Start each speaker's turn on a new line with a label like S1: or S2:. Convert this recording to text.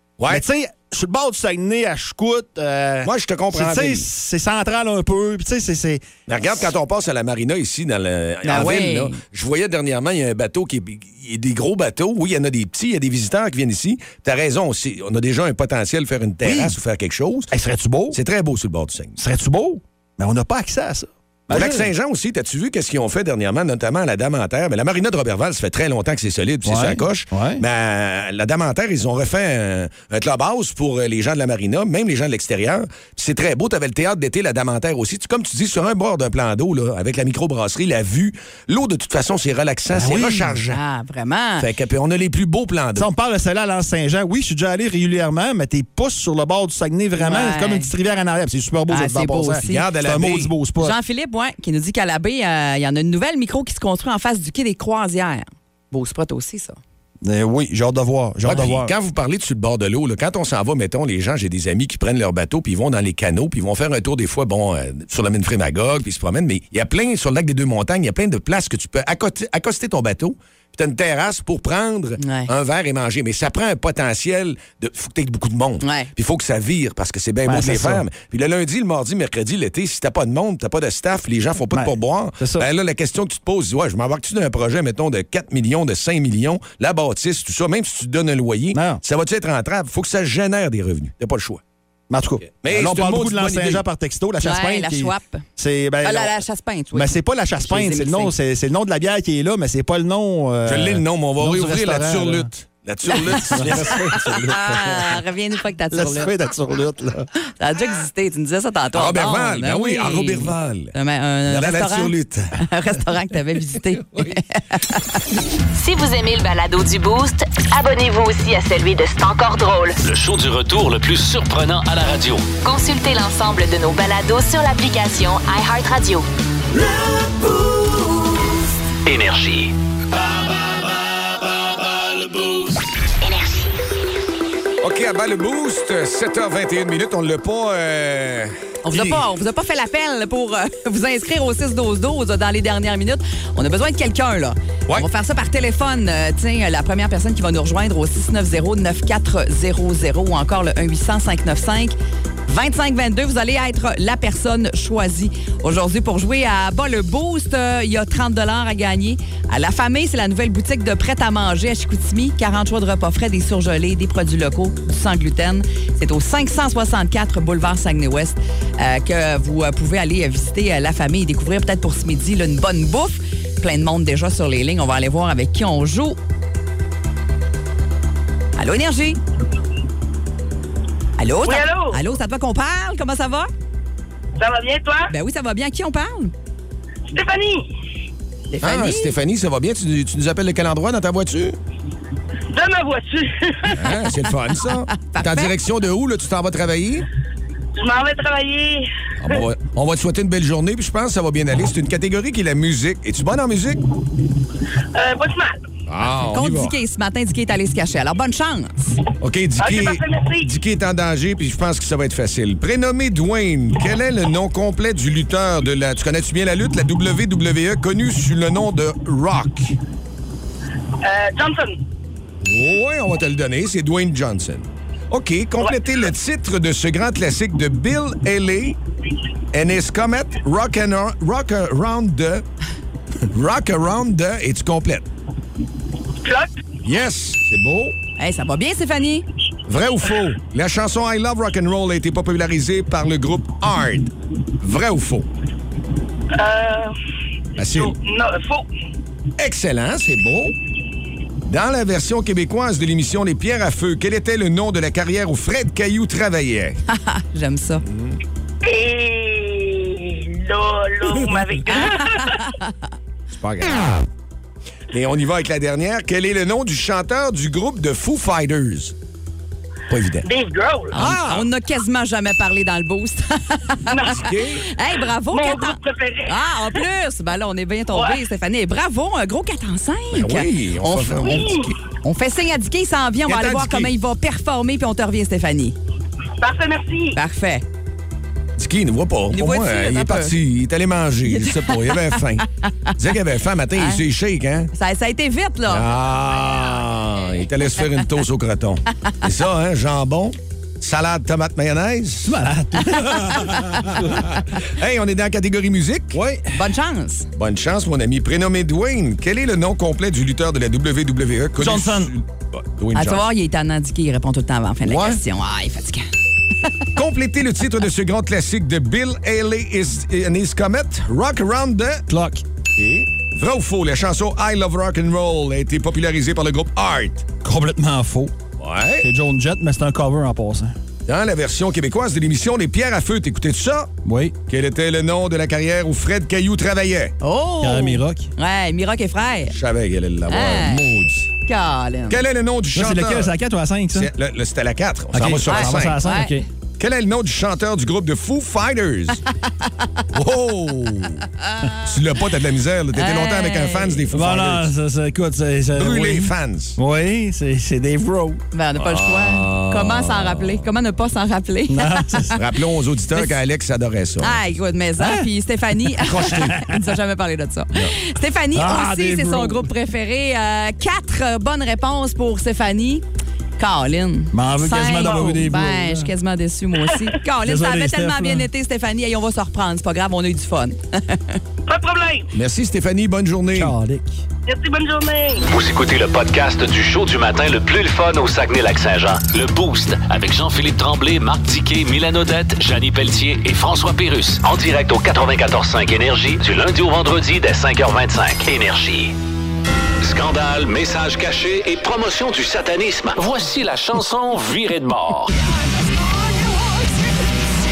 S1: Ouais.
S2: Mais tu sais, sur le bord du Saguenay, à Chicoute, euh,
S1: Moi, je te comprends,
S2: c'est- Tu sais,
S1: Denis.
S2: c'est central un peu. Puis tu sais, c'est- c'est.
S1: Mais regarde, quand on passe à la marina ici, dans le,
S3: Ben
S1: en
S3: ouais.
S1: ville, là, je voyais dernièrement, il y a un bateau qui est, il y a des gros bateaux. Oui, il y en a des petits, il y a des visiteurs qui viennent ici. T'as raison, aussi. on a déjà un potentiel de faire une terrasse ou faire quelque chose.
S2: Hey, serais-tu beau?
S1: C'est très beau sur le bord du Seine.
S2: Serais-tu beau? Mais on n'a pas accès à ça.
S1: Au lac Saint-Jean aussi, t'as-tu vu qu'est-ce qu'ils ont fait dernièrement, notamment à la Dame en Terre? Mais la marina de Roberval, ça fait très longtemps que c'est solide, puis c'est
S2: Ouais,
S1: sa coche.
S2: ouais.
S1: Mais à la Dame en Terre, ils ont refait un, un clubhouse pour euh, les gens de la marina, même les gens de l'extérieur. Puis C'est très beau. T'avais le théâtre d'été, la Dame en Terre aussi. Tu, comme tu dis, sur un bord d'un plan d'eau, là, avec la microbrasserie, la vue, l'eau, de toute façon, c'est relaxant, c'est
S2: Ben oui.
S1: rechargeant.
S3: Ah, vraiment?
S1: Fait que, puis on a les plus beaux plans
S2: Tu sais,
S1: d'eau.
S2: on parle de celle-là à l'Anse Saint-Jean. Oui, je suis déjà allé régulièrement, mais t'es pas sur le bord du Saguenay vraiment.
S3: Ouais.
S2: C'est comme une petite rivière en arrière. puis C'est super beau,
S3: Ah,
S2: ça,
S3: c'est beau aussi.
S2: Regarde,
S1: C'est
S2: elle
S1: un
S2: a
S1: maudit
S2: maudit beau spot.
S3: Jean-Philippe, ouais, qui nous dit qu'à la baie, euh, il y en a une nouvelle micro qui se construit en face du quai des croisières. Beau spot aussi, ça.
S2: Eh oui, j'ai hâte de voir. J'ai
S1: Ouais,
S2: hâte de
S1: puis
S2: voir.
S1: quand vous parlez de sur le bord de l'eau, là, quand on s'en va, mettons, les gens, j'ai des amis qui prennent leur bateau, puis ils vont dans les canaux, puis ils vont faire un tour des fois, bon, euh, sur la mine Frémagogue, puis ils se promènent, mais il y a plein, sur le lac des Deux-Montagnes, il y a plein de places que tu peux accoter- accoster ton bateau, puis t'as une terrasse pour prendre
S3: Ouais.
S1: un verre et manger. Mais ça prend un potentiel de... faut que t'aies beaucoup de monde.
S3: Ouais.
S1: Puis il faut que ça vire, parce que c'est bien
S2: Ouais,
S1: beau de
S2: c'est
S1: les
S2: ça.
S1: faire. mais- Puis le lundi, le mardi, mercredi, l'été, si t'as pas de monde, t'as pas de staff, les gens font pas de
S2: Ouais,
S1: pourboire,
S2: c'est ça.
S1: ben ben là, la question que tu te poses, dis, ouais, je m'embarque-tu d'un projet, mettons, de 4 millions, de 5 millions, la bâtisse, tout ça, même si tu te donnes un loyer,
S2: Non.
S1: ça va-tu être rentable? faut que ça génère des revenus. T'as pas le choix.
S2: Mais en tout cas,
S1: Mais
S2: là, on parle
S1: c'est une
S2: beaucoup de
S1: maudite
S2: l'Anse
S1: bonne idée.
S2: Saint-Jean par texto, la chasse
S3: Ouais,
S2: peinte
S3: la
S2: qui-
S3: Schwapp.
S2: C'est, ben,
S3: Ah, la,
S2: on-
S3: la chasse peinte, oui.
S2: Mais c'est pas la chasse
S3: Je les ai
S2: peinte, c'est le
S3: mixés.
S2: nom, c'est c'est le nom de la bière qui est là, mais c'est pas le nom. euh,
S1: Je l'ai le nom, mais on va
S2: nom du
S1: réouvrir la
S2: restaurant, là.
S1: turlute. La turlute, c'est la
S3: Ah, reviens-nous pas que t'as
S2: La
S3: sur là.
S2: suite à turlute, là.
S3: Ça a déjà existé, tu nous disais ça tantôt.
S1: À
S3: Ah,
S1: Roberval, ben oui, à Roberval.
S3: Un, un,
S1: la- la
S3: restaurant,
S1: turlute.
S3: un restaurant que t'avais visité.
S4: Si vous aimez le balado du Boost, abonnez-vous aussi à celui de C'est encore drôle.
S5: Le show du retour le plus surprenant à la radio.
S4: Consultez l'ensemble de nos balados sur l'application iHeartRadio.
S5: Énergie.
S1: OK, à bas le boost, 7h21 minutes, on l'a pas. euh,
S3: On vous a
S1: dit.
S3: pas, on vous a pas fait l'appel pour euh, vous inscrire au 6-12-12 euh, dans les dernières minutes. On a besoin de quelqu'un, là.
S1: Ouais.
S3: On va faire ça par téléphone. Euh, tiens, la première personne qui va nous rejoindre au 690-9400 ou encore le 1-800-595-2522. Vous allez être la personne choisie. Aujourd'hui, pour jouer à Bas le Boost, euh, il y a 30 à gagner. À La Famille, c'est la nouvelle boutique de prêt-à-manger à Chicoutimi. 40 choix de repas frais, des surgelés, des produits locaux, du sans gluten. C'est au 564 boulevard Saguenay-Ouest euh, que vous euh, pouvez aller euh, visiter euh, La Famille et découvrir peut-être pour ce midi là, une bonne bouffe. Plein de monde déjà sur les lignes. On va aller voir avec qui on joue. Allô, Énergie? Allô?
S6: Oui,
S3: ça-
S6: allô?
S3: Allô, c'est à toi qu'on parle? Comment ça va?
S6: Ça va bien, toi?
S3: Ben oui, ça va bien. À qui on parle?
S6: Stéphanie,
S1: Ah,
S3: Stéphanie?
S1: Stéphanie, ça va bien? Tu, tu nous appelles de quel endroit dans ta voiture?
S6: de ma voiture.
S1: Hein, c'est le fun, ça. T'es en direction de où, là? Tu t'en vas travailler?
S6: Je m'en vais travailler.
S1: Ah, bon, on va- on va te souhaiter une belle journée, puis je pense que ça va bien aller. C'est une catégorie qui est la musique. Es-tu bonne en musique?
S6: Euh, pas de mal.
S1: Ah, on y
S3: Contre
S1: va. Ah,
S3: Dicky ce matin, Dicky est allé se cacher. Alors, bonne chance.
S1: OK, Dicky,
S6: Ok, parfait, merci.
S1: Dicky est en danger, puis je pense que ça va être facile. Prénommé Dwayne, quel est le nom complet du lutteur de la... Tu connais-tu bien la lutte? La WWE, connue sous le nom de Rock.
S6: Euh, Johnson,
S1: Oui, on va te le donner, c'est Dwayne Johnson. OK, complétez le titre de ce grand classique de Bill Haley and his Comet, Rock, and, rock Around the... Rock Around the... Et tu complètes.
S6: Clock,
S1: Yes, c'est beau.
S3: Hey, ça va bien, Stéphanie?
S1: Vrai ou faux? La chanson I Love Rock and Roll a été popularisée par le groupe Hard. Vrai ou faux?
S6: euh,
S1: Facile.
S6: non, faux.
S1: Excellent, c'est beau. Dans la version québécoise de l'émission Les Pierres à Feu, quel était le nom de la carrière où Fred Caillou travaillait?
S3: J'aime ça.
S6: Et là, là, vous m'avez.
S1: C'est pas grave. Et on y va avec la dernière. Quel est le nom du chanteur du groupe de Foo Fighters? Pas évident.
S6: Dave Grohl.
S1: Ah!
S3: On n'a quasiment jamais parlé dans le boost. hey, bravo.
S6: Mon
S3: quatre
S6: groupe
S3: en-
S6: préféré.
S3: Ah, en plus. Ben là, on est bien tombé,
S6: Ouais.
S3: Stéphanie. Et bravo, un gros 4 en 5.
S1: Ben Oui, on,
S3: on,
S1: fait un bon ticket.
S3: on fait signe à Dicky, il s'en vient. On va
S1: Quatre
S3: aller
S1: à
S3: voir
S1: Dicky.
S3: comment il va performer, puis on te revient, Stéphanie.
S6: Parfait, merci.
S3: Parfait.
S1: Dicky, il ne voit pas.
S3: Il
S1: Pour
S3: voit-tu,
S1: moi,
S3: là,
S1: il
S3: t'as
S1: est
S3: peur?
S1: parti. Il est allé manger. Je sais pas. Il avait faim. Il disait qu'il avait faim matin. Il s'est shake, hein?
S3: Ça, ça a été vite, là.
S1: Ah! Il est allé se faire une toast au croton. C'est ça, hein? Jambon, salade, tomate, mayonnaise. Malade. hey, on est dans la catégorie musique. Oui.
S3: Bonne chance.
S1: Bonne chance, mon ami. Prénommé Dwayne. Quel est le nom complet du lutteur de la WWE? connu
S2: Johnson.
S1: sous- Bah, Dwayne
S3: À te
S1: Johnson.
S3: voir, Ah, il est en indiqué, il répond tout le temps avant la fin de la
S1: Ouais.
S3: question. Ah, il est fatiguant.
S1: Complétez le titre de ce grand classique de Bill Haley is, and His Comet, Rock Around the
S2: Clock.
S1: Et vrai ou faux, la chanson I Love Rock and Roll a été popularisée par le groupe Art.
S2: Complètement faux.
S1: Ouais.
S2: C'est Joan Jett, mais c'est un cover en passant.
S1: Dans la version québécoise de l'émission Les Pierres à Feu, t'écoutais ça?
S2: Oui.
S1: Quel était le nom de la carrière où Fred Caillou travaillait?
S3: Oh!
S2: Carré Miroc.
S3: Ouais, Miroc et frère.
S1: Je savais qu'elle allait l'avoir.
S2: Ah.
S3: Hey.
S1: Maudit.
S3: Colin.
S1: Quel est le nom du
S2: Là,
S1: chanteur?
S2: c'est lequel? C'est la 4 ou la 5, ça?
S1: C'est- le- le- C'était la 4. On
S2: Ok.
S1: s'en va sur
S2: Ah,
S1: la
S2: on va
S1: 5.
S2: sur la 5,
S3: Ouais.
S2: OK.
S1: Quel est le nom du chanteur du groupe de Foo Fighters? oh! tu l'as pas, t'as de la misère. là. T'étais
S3: Hey.
S1: longtemps avec un fan des Foo
S2: Bon,
S1: Fighters.
S2: non, ça, ça, écoute, c'est... c'est-
S1: Brûlé
S2: oui.
S1: fans.
S2: Oui, c'est c'est Dave Rowe.
S3: Ben, on n'a pas le
S1: Ah.
S3: choix. Comment s'en rappeler? Comment ne pas s'en rappeler?
S1: Rappelons aux auditeurs qu'Alex adorait ça.
S3: Ah, écoute, mais
S2: Hein?
S3: ça. Puis Stéphanie. Elle nous a jamais parlé de ça. Stéphanie
S2: Ah,
S3: aussi,
S2: des
S3: c'est son
S2: bros.
S3: groupe préféré. Euh, quatre euh, bonnes réponses pour Stéphanie. Colin.
S2: M'en veux quasiment
S3: Cinq.
S2: d'avoir eu des bros,
S3: Ben,
S2: là.
S3: je suis quasiment déçue, moi aussi. Colin, ça
S2: Désolé,
S3: avait tellement
S2: Steph, hein.
S3: bien
S2: là.
S3: été, Stéphanie. Hey, on va se reprendre. C'est pas grave, on a eu du fun.
S6: Pas de problème.
S1: Merci Stéphanie, bonne journée.
S2: Calique.
S6: Merci, bonne journée.
S5: Vous écoutez le podcast du show du matin le plus le fun au Saguenay-Lac-Saint-Jean. Le Boost avec Jean-Philippe Tremblay, Marc Diquet, Milan Odette, Janine Pelletier et François Pérus. En direct au 94.5 Énergie du lundi au vendredi dès 5h25. Énergie. Scandale, message caché et promotion du satanisme. Voici la chanson Virée de mort.